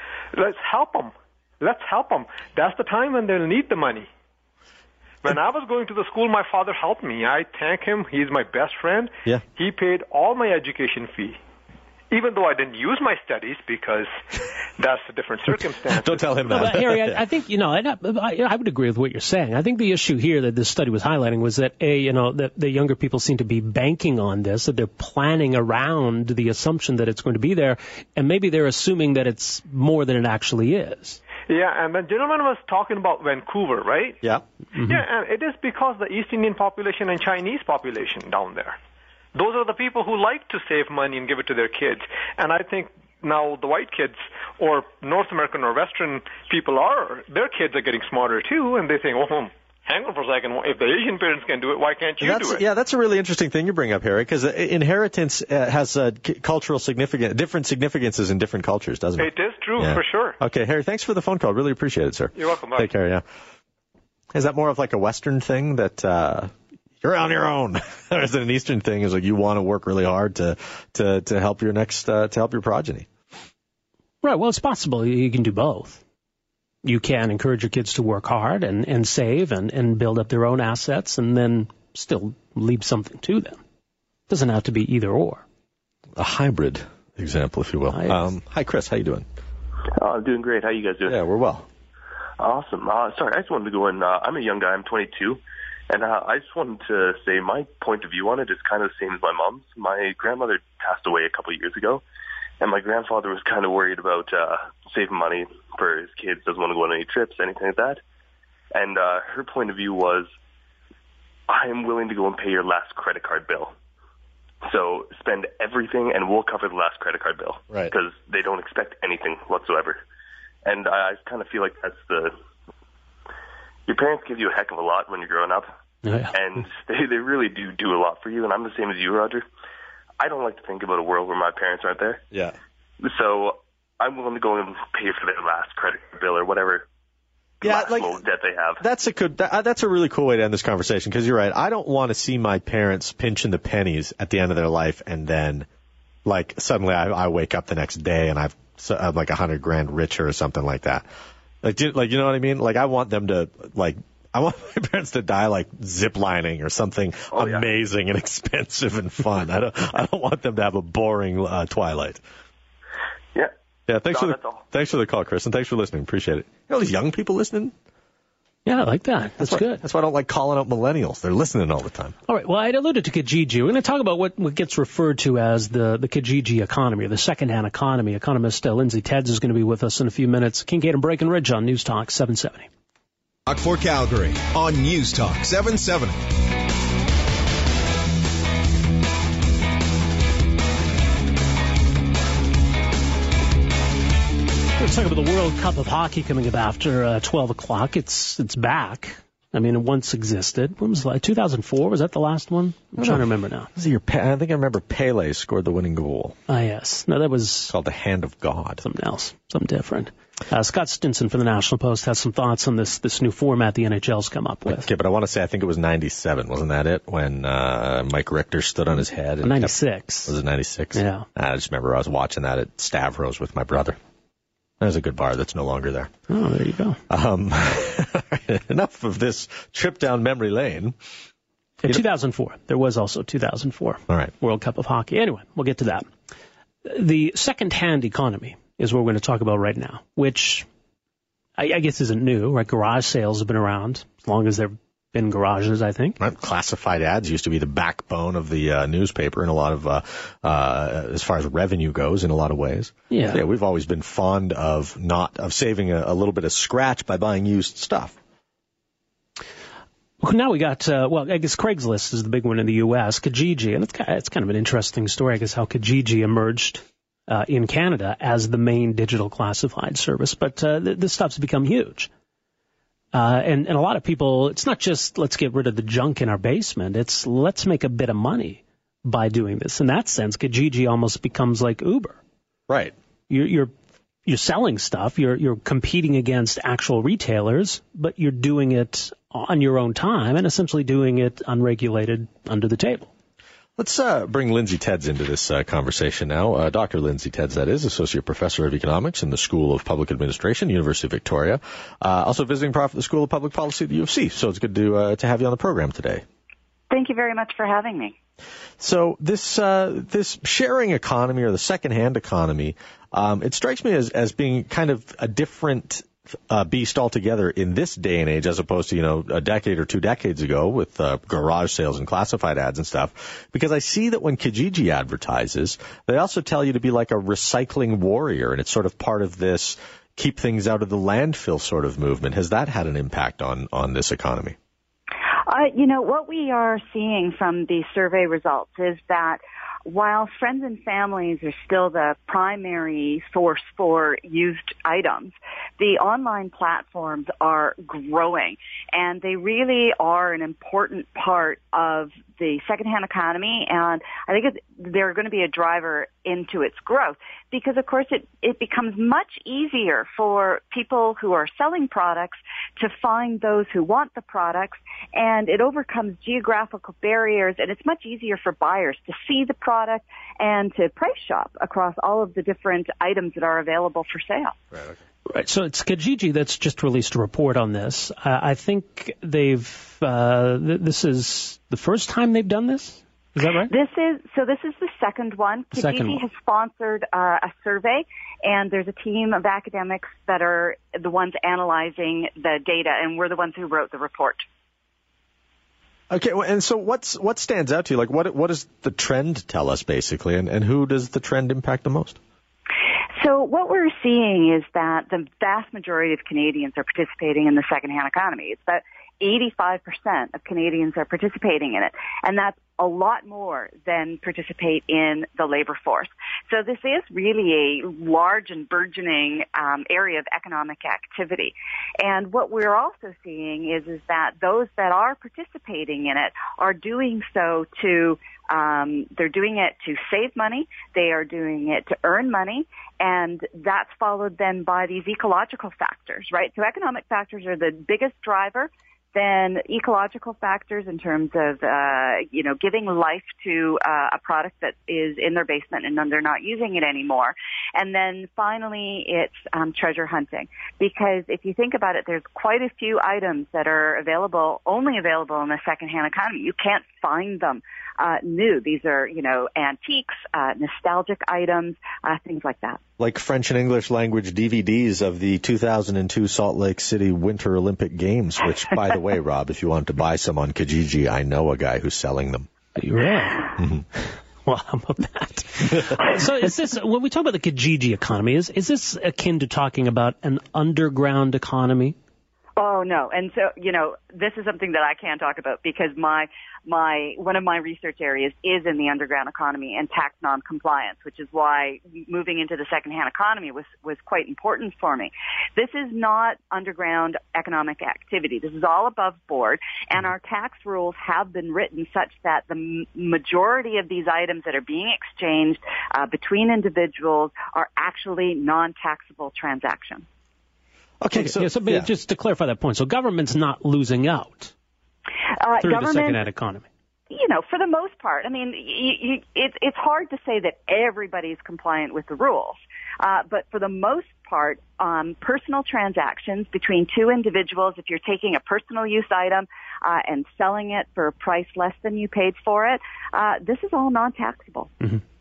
Let's help them. Let's help them. That's the time when they'll need the money. When I was going to the school, my father helped me. I thank him. He's my best friend. Yeah. He paid all my education fee even though I didn't use my studies because that's a different circumstance. Don't tell him that. No, but Harry, I, I think you know, I, I would agree with what you're saying. I think the issue here that this study was highlighting was that a, you know, that the younger people seem to be banking on this, that they're planning around the assumption that it's going to be there, and maybe they're assuming that it's more than it actually is. Yeah, and the gentleman was talking about Vancouver, right? Yeah. Mm-hmm. Yeah, and it is because the East Indian population and Chinese population down there. Those are the people who like to save money and give it to their kids. And I think now the white kids or North American or Western people are, their kids are getting smarter too, and they think, oh, hang on for a second. If the Asian parents can do it, why can't you that's, do it? Yeah, that's a really interesting thing you bring up, Harry, because inheritance uh, has uh, cultural significance, different significances in different cultures, doesn't it? It is true, yeah. for sure. Okay, Harry, thanks for the phone call. Really appreciate it, sir. You're welcome. Bye. Take care, yeah. Is that more of like a Western thing that uh, you're on your own. or is it an Eastern thing? Is like you want to work really hard to to to help your next uh, to help your progeny. Right. Well, it's possible you can do both. You can encourage your kids to work hard and, and save and, and build up their own assets and then still leave something to them. It doesn't have to be either or. A hybrid example, if you will. Um, hi, Chris. How you doing? Oh, I'm doing great. How you guys doing? Yeah, we're well. Awesome. Uh, sorry, I just wanted to go in. Uh, I'm a young guy. I'm 22. And uh, I just wanted to say my point of view on it is kind of the same as my mom's. My grandmother passed away a couple of years ago, and my grandfather was kind of worried about uh, saving money for his kids, doesn't want to go on any trips, anything like that. And uh, her point of view was, I am willing to go and pay your last credit card bill. So spend everything, and we'll cover the last credit card bill. Right. Because they don't expect anything whatsoever. And I, I kind of feel like that's the your parents give you a heck of a lot when you're growing up, oh, yeah. and they they really do do a lot for you. And I'm the same as you, Roger. I don't like to think about a world where my parents aren't there. Yeah. So I'm willing to go and pay for their last credit bill or whatever. Yeah, like debt they have. That's a good. That, uh, that's a really cool way to end this conversation because you're right. I don't want to see my parents pinching the pennies at the end of their life and then, like, suddenly I, I wake up the next day and I've I'm like a hundred grand richer or something like that. Like, do, like you know what I mean? Like, I want them to like. I want my parents to die like ziplining or something oh, yeah. amazing and expensive and fun. I don't. I don't want them to have a boring uh, twilight. Yeah. Yeah. Thanks no, for the thanks for the call, Chris, and thanks for listening. Appreciate it. You know, these young people listening. Yeah, I like that. That's, that's why, good. That's why I don't like calling out millennials. They're listening all the time. All right. Well, I'd alluded to Kijiji. We're going to talk about what, what gets referred to as the, the Kijiji economy, or the secondhand economy. Economist uh, Lindsay Tedds is going to be with us in a few minutes. Kingkade and Breckenridge on News Talk 770. Talk for Calgary on News Talk 770. Let's talk about the World Cup of Hockey coming up after uh, 12 o'clock. It's it's back. I mean, it once existed. When was it? 2004? Was that the last one? I'm trying to remember now. Was it your, I think I remember Pele scored the winning goal. Ah, yes. No, that was It's called the Hand of God. something else, something different. Uh, Scott Stinson from the National Post has some thoughts on this this new format the NHL's come up with. Okay, but I want to say I think it was '97, wasn't that it? When uh, Mike Richter stood on his head. 96. was it '96? Yeah. I just remember I was watching that at Stavros with my brother. There's a good bar that's no longer there. Oh, there you go. Um, enough of this trip down memory lane. Yeah, 2004. There was also 2004. All right. World Cup of Hockey. Anyway, we'll get to that. The second-hand economy is what we're going to talk about right now, which I, I guess isn't new, right? Garage sales have been around as long as they've been garages, I think. Right. Classified ads used to be the backbone of the uh, newspaper in a lot of, uh, uh, as far as revenue goes, in a lot of ways. Yeah. So, yeah, we've always been fond of not of saving a, a little bit of scratch by buying used stuff. Well, now we got, uh, well, I guess Craigslist is the big one in the U.S. Kijiji, and it's kind of, it's kind of an interesting story, I guess, how Kijiji emerged uh, in Canada as the main digital classified service. But uh, th- this stuff's become huge. Uh, and, and a lot of people, it's not just let's get rid of the junk in our basement. It's let's make a bit of money by doing this. In that sense, Kijiji almost becomes like Uber. Right. You're, you're you're selling stuff. You're you're competing against actual retailers, but you're doing it on your own time and essentially doing it unregulated under the table. Let's uh, bring Lindsay Tedds into this uh, conversation now. Uh, Dr. Lindsay Tedds, that is, Associate Professor of Economics in the School of Public Administration, University of Victoria. Uh, also visiting prof at the School of Public Policy at the U of C. So it's good to uh, to have you on the program today. Thank you very much for having me. So this uh, this sharing economy or the secondhand economy, um, it strikes me as as being kind of a different uh, beast altogether in this day and age, as opposed to you know a decade or two decades ago with uh, garage sales and classified ads and stuff. Because I see that when Kijiji advertises, they also tell you to be like a recycling warrior, and it's sort of part of this keep things out of the landfill sort of movement. Has that had an impact on on this economy? Uh, you know what we are seeing from the survey results is that while friends and families are still the primary source for used items, the online platforms are growing. And they really are an important part of the secondhand economy. And I think they're going to be a driver into its growth because of course it, it becomes much easier for people who are selling products to find those who want the products. And it overcomes geographical barriers and it's much easier for buyers to see the product and to price shop across all of the different items that are available for sale. Right, okay. Right. So it's Kijiji that's just released a report on this. Uh, I think they've. Uh, th- this is the first time they've done this. Is that right? This is so. This is the second one. Kijiji Second one. has sponsored uh, a survey, and there's a team of academics that are the ones analyzing the data, and we're the ones who wrote the report. Okay, well, and so what's what stands out to you? Like, what what does the trend tell us basically, and and who does the trend impact the most? So what we're seeing is that the vast majority of Canadians are participating in the secondhand economy. It's about 85% of Canadians are participating in it. And that's a lot more than participate in the labor force. So this is really a large and burgeoning um, area of economic activity. And what we're also seeing is, is that those that are participating in it are doing so to um, they're doing it to save money. They are doing it to earn money, and that's followed then by these ecological factors, right? So economic factors are the biggest driver. Then ecological factors in terms of, uh, you know, giving life to uh, a product that is in their basement and then they're not using it anymore. And then finally, it's um, treasure hunting. Because if you think about it, there's quite a few items that are available, only available in the secondhand economy. You can't find them uh, new. These are, you know, antiques, uh, nostalgic items, uh, things like that. Like French and English language DVDs of the 2002 Salt Lake City Winter Olympic Games, which, by the way, Rob, if you want to buy some on Kijiji, I know a guy who's selling them. Really? Mm-hmm. Well, how about that? so is this, when we talk about the Kijiji economy, is, is this akin to talking about an underground economy? Oh no. And so, you know, this is something that I can't talk about because my, my, one of my research areas is in the underground economy and tax non-compliance, which is why moving into the secondhand economy was, was quite important for me. This is not underground economic activity. This is all above board and our tax rules have been written such that the majority of these items that are being exchanged uh, between individuals are actually non-taxable transactions. Okay, so, yeah, so yeah. just to clarify that point, so government's not losing out Uh, through the government, secondhand economy. you know, for the most part, I mean, y y it's it's hard to say that everybody's compliant with the rules, uh, but for the most part, um, personal transactions between two individuals, if you're taking a personal use item uh, and selling it for a price less than you paid for it, uh, this is all non-taxable.